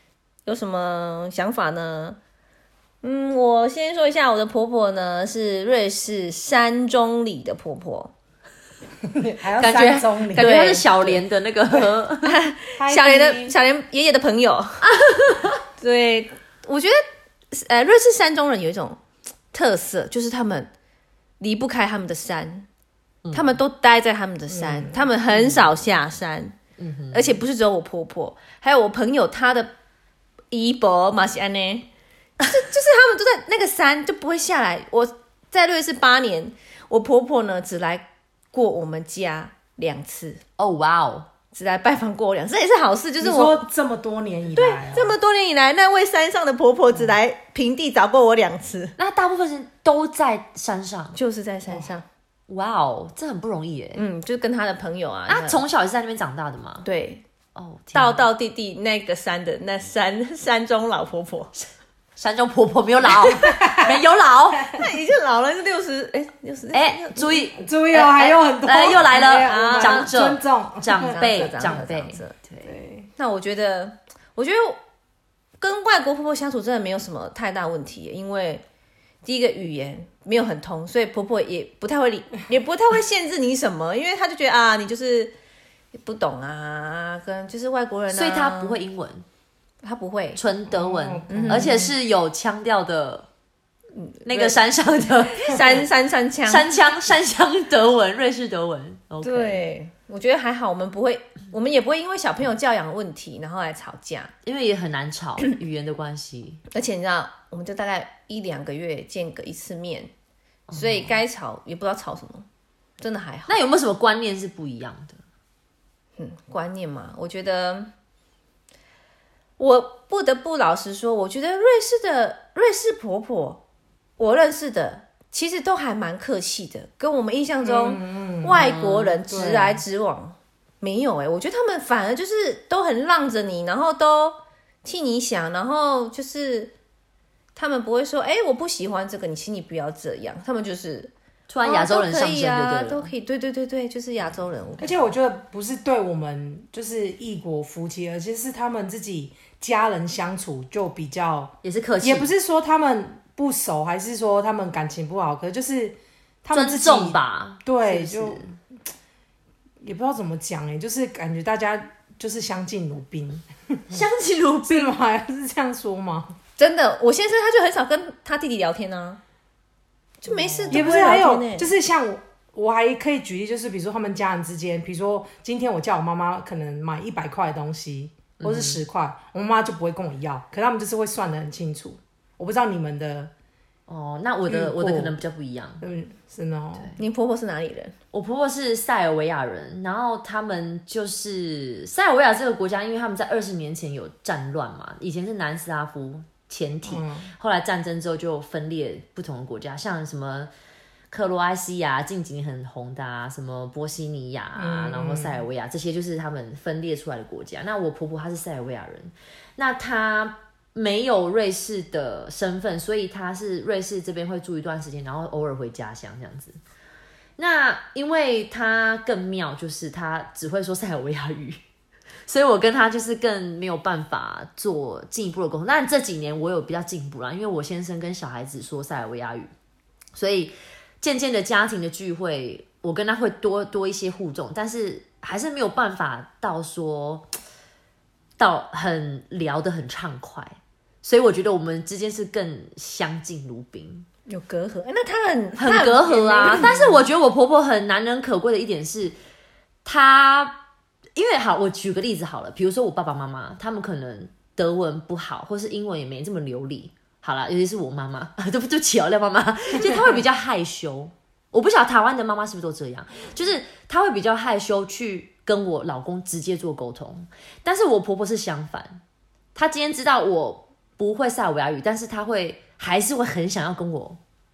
有什么想法呢？嗯，我先说一下，我的婆婆呢是瑞士山中里的婆婆，还要感觉三中里感觉他对是小莲的那个， 小莲的小莲爷爷的朋友。 对，我觉得呃，瑞士山中人有一种特色，就是他们离不开他们的山，他们都待在他们的山，他们很少下山。而且不是只有我婆婆，还有我朋友她的姨伯马西安呢，就是就是他们都在那个山就不会下来。我在瑞士八年，我婆婆呢只来过我们家两次，哦哇哦，只来拜访过我两次，这也是好事。就就是是我说这么多年以来、啊，这么多年以来，那位山上的婆婆只来平地找过我两次，那大部分人都在山上，就是在山上，哇哦，这很不容易耶。嗯，就跟她的朋友啊，嗯啊，那从小也是在那边长大的嘛。对哦，天哪道道地地那个山的那山 山中老婆婆，山中婆婆没有老，没有老， 那已经老了，是六十，哎，六十，哎，注意注意哦，还有很多，哎又来了哎我们长者尊重长辈哦长者长辈长者，对，那我觉得，我觉得跟外国婆婆相处真的没有什么太大问题，因为第一个语言没有很通，所以婆婆也不太会理， 也不太会限制你什么，因为她就觉得啊，你就是不懂啊，跟就是外国人、啊，所以她不，会英文，她不 会，纯德文哦，嗯而且是有腔调的，那个山上的三三三嗯腔，山腔山腔德文，瑞士德文。OK，哦对，我觉得还好，我们不会，我们也不会因为小朋友教养问题然后来吵架，因为也很难 吵，语言的关系。而且你知道，我们就大概一两个月见个一次面，所以该吵也不知道吵什么，真的还好。那有没有什么观念是不一样的？嗯，观念嘛，我觉得我不得不老实说，我觉得瑞士的瑞士婆婆，我认识的其实都还蛮客气的，跟我们印象中、嗯嗯外国人直来直往没有哎、我觉得他们反而就是都很让着你，然后都替你想，然后就是他们不会说哎、我不喜欢这个，你请你不要这样，他们就是突然亚洲人上身就对哦了，都可以啊，都可以，对对对对，就是亚洲人，我而且我觉得不是对我们就是异国夫妻，而且是他们自己家人相处就比较，也是客气，也不是说他们不熟，还是说他们感情不好，可就是他们自尊己重吧？对，是不是就也不知道怎么讲哎、就是感觉大家就是相敬如 宾，相敬如是吗？是这样说吗？真的，我先生他就很少跟他弟弟聊天啊，就没嗯事、也不是，还有欸就是是像我。我还可以举例，就是比如说他们家人之间，比如说今天我叫我妈妈可能买一百块的东西，嗯或是十块，我妈妈就不会跟我要，可他们就是会算得很清楚。我不知道你们的，哦，那我遇的过我的可能比较不一样。嗯，真的哦，你婆婆是哪里人？我婆婆是塞尔维亚人，然后他们就是塞尔维亚这个国家，因为他们在二十年前有战乱嘛，以前是南斯拉夫前体，后来战争之后就分裂不同的国家，像什么克罗埃西亚近几年很红的啊，什么波西尼亚啊，然后塞尔维亚这些就是他们分裂出来的国家。那我婆婆她是塞尔维亚人，那她。没有瑞士的身份，所以她是瑞士这边会住一段时间，然后偶尔回家乡这样子。那因为他更妙，就是他只会说塞尔维亚语， 所以我跟他就是更没有办法做进一步的沟通。但这几年我有比较进步啦，因为我先生跟小孩子说塞尔维亚语，所以渐渐的家庭的聚会，我跟他会多多一些互动，但是还是没有办法到说到很聊得很畅快。所以我觉得我们之间是更相敬如宾。有隔阂，哎那她很很隔阂啊。但是我觉得我婆婆很难能可贵的一点是，她因为好，我举个例子好了，比如说我爸爸妈妈，他们可能德文不好，或是英文也没这么流利。好啦，尤其是我妈妈， 对不对不起哦，廖妈妈， 就她会比较害羞。我不晓得台湾的妈妈是不是都这样，就是她会比较害羞去跟我老公直接做沟通。但是我婆婆是相反，她今天知道我不会塞尔维亚语，但是她会还是会很想要跟我